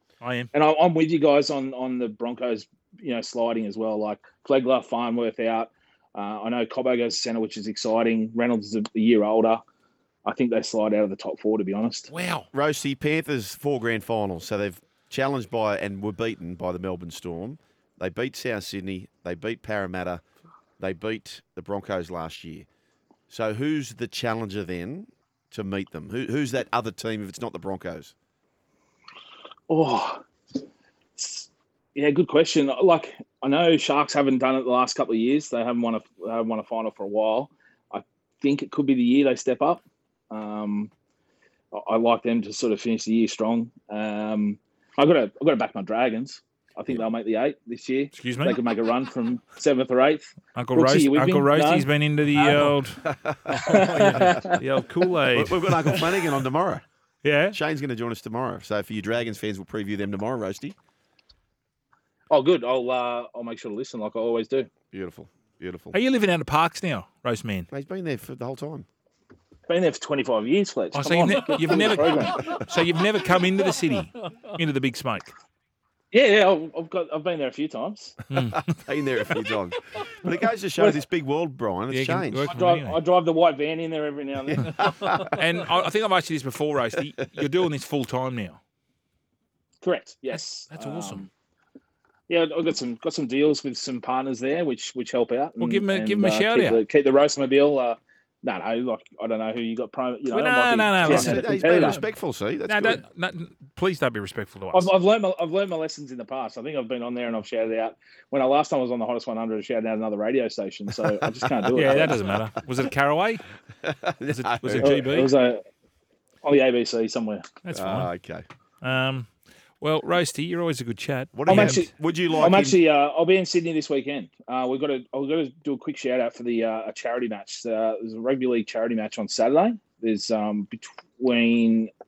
I am. And I, I'm with you guys on on the Broncos, you know, sliding as well. Like Flegler, Farnworth out. Uh, I know Cobbo goes to centre, which is exciting. Reynolds is a a year older. I think they slide out of the top four, to be honest. Wow. Roasty Panthers four grand finals. So they've challenged by and were beaten by the Melbourne Storm. They beat South Sydney. They beat Parramatta. They beat the Broncos last year. So who's the challenger then to meet them? Who, who's that other team if it's not the Broncos? Oh, it's- yeah, good question. Like I know Sharks haven't done it the last couple of years. They haven't won a they haven't won a final for a while. I think it could be the year they step up. Um, I, I like them to sort of finish the year strong. Um, I got to I got to back my Dragons. I think they'll make the eight this year. Excuse They me. could make a run from seventh or eighth. Uncle Brooksy, Roast, you with Uncle me? Roast, No? Oh, has been into the old, the old Kool We- Aid. We've got Uncle Flanagan on tomorrow. Yeah. Shane's going to join us tomorrow. So for you Dragons fans, we'll preview them tomorrow, Roasty. Oh, good. I'll uh, I'll make sure to listen like I always do. Beautiful. Beautiful. Are you living out of parks now, Roast Man? He's been there for the whole time. Been there for twenty five years, Fletch. Oh, so Come you've, on. ne- you've never, Program. so you've never come into the city, into the big smoke. Yeah, yeah. I've- I've got I've been there a few times. Been there a few times. But it goes to show this big world, Brian. Yeah, It's you can changed. work I from drive, anywhere. I drive the white van in there every now and then. And I, I think I've asked you this before, Roasty. You're doing this full time now. Correct. Yes. That's awesome. Um, yeah, I've got some got some deals with some partners there, which which help out. Well, give 'em a- give 'em a shout keep out. The, keep the roastmobile. Uh, no, no, like I don't know who you got. Prime, you know, Well, it no, might be no, no, Yeah, It's Jess so and a he's being competitor. respectful, see? That's no, good. don't, no, please don't be respectful to us. I've, I've learned my I've learned my lessons in the past. I think I've been on there and I've shouted out when I last time I was on the hottest 100. I shouted out another radio station, so I just can't do it. yeah, that doesn't matter. Was it a Caraway? Was it, was it Uh, GB? It was a, on the ABC somewhere. That's Ah, fine. okay. Um, well, Roasty, you're always a good chat. What I'm do you, actually- would you like? I'm him- actually. Uh, I'll be in Sydney this weekend. Uh, we've got to. I've got to do a quick shout out for the uh, a charity match. Uh, there's a rugby league charity match on Saturday. There's um, between